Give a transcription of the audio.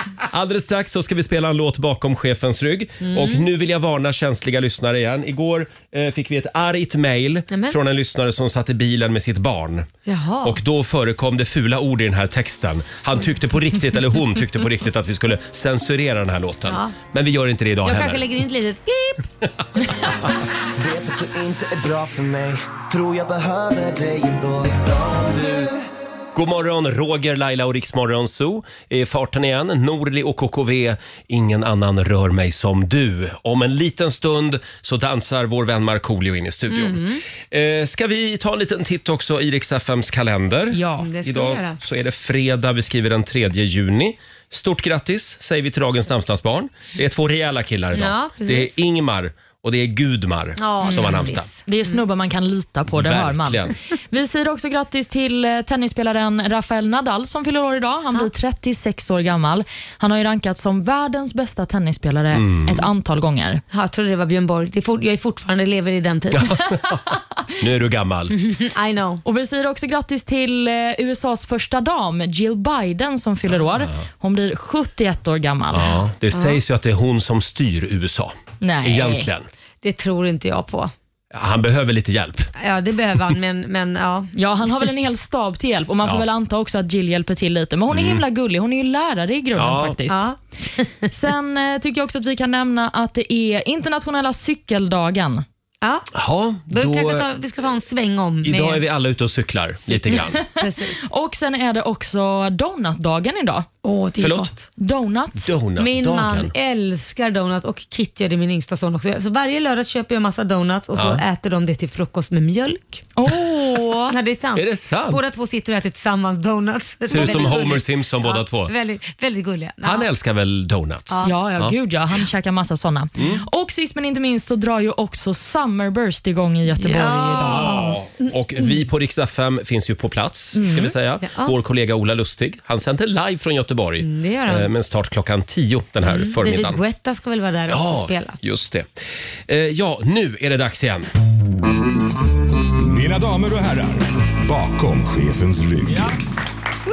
Alldeles strax så ska vi spela en låt bakom chefens rygg. Mm. Och nu vill jag varna känsliga lyssnare igen. Igår eh, fick vi ett argt mail Nämen. från en lyssnare som satt i bilen med sitt barn. Jaha. Och då förekom det fula ord i den här texten. Han tyckte på riktigt, eller hon tyckte på riktigt att vi skulle censurera den här låten. Ja. Men vi gör inte det idag Jag kanske heller. lägger in ett litet pip. Vet att du inte är bra för mig Tror jag behöver dig ändå Som du God morgon, Roger, Laila och Riksmorgon Zoo. I farten igen, Norli och KKV. Ingen annan rör mig som du. Om en liten stund så dansar vår vän Markoolio in i Mhm. studion. Eh, ska vi ta en liten titt också i Rix FMs kalender? Mm, Ja. Det ska vi Idag göra. så är det fredag, vi skriver den 3 juni. Stort grattis säger vi till dagens namnsdagsbarn. Det är två rejäla killar idag. Ja, precis. det är Ingmar och det är Gudmar Ja, som har grattis. namnsdag. Det är snubbar man kan lita på, det hör Verkligen. man. Vi säger också grattis till eh, tennisspelaren Rafael Nadal som fyller år idag. Han blir 36 år gammal. Han har ju rankats som världens bästa tennisspelare Mm. ett antal gånger. Ja, jag trodde det var Björn Borg. Det är fort, jag är fortfarande lever i den tiden. Nu är du gammal. I know. Och Vi säger också grattis till eh, USAs första dam, Jill Biden, som fyller år. Hon blir 71 år gammal. Ja, det sägs ju att det är hon som styr USA. Nej. Egentligen. Det tror inte jag på. Han behöver lite hjälp. Ja, det behöver han, men, men ja. Ja, han har väl en hel stab till hjälp och man Ja. Mm. får väl anta också att Jill hjälper till lite. Men hon är himla gullig. Hon är ju lärare i grunden Ja. faktiskt. ja. Sen eh, tycker jag också att vi kan nämna att det är internationella cykeldagen. ja. Ja, Då, då, kanske ta, vi ska ta en sväng om. med- idag är vi alla ute och cyklar lite grann. Precis. Och sen är det också donutdagen idag. Åh, det är Förlåt? gott. Donuts. Min man Donutdagen. älskar donut och Kitty och det är min yngsta son också. Så varje lördag köper jag massa donuts och så Ja. äter de det till frukost med mjölk. Åh, Ja, det är sant. Är det sant? Båda två sitter och äter tillsammans donuts. Ser ut som Väldigt Homer gulligt. Simpson Ja, båda två. Väldigt, väldigt gulliga. Han Ja. älskar väl donuts? Ja, ja, gud ja. Han käkar massa sådana. Och sist men inte minst så drar ju också Summerburst igång i Göteborg idag. Ja, Och vi på Rix FM finns ju på plats, ska vi säga. Mm. Ja. Mm, Vår kollega Ola Lustig, han sänder live från Göteborg. det gör han. Mm. eh, Med start klockan 10 den här David förmiddagen. Guetta ska väl vara där också och spela. just det. Eh, Ja, nu är det dags igen. Mina damer och herrar, bakom chefens rygg.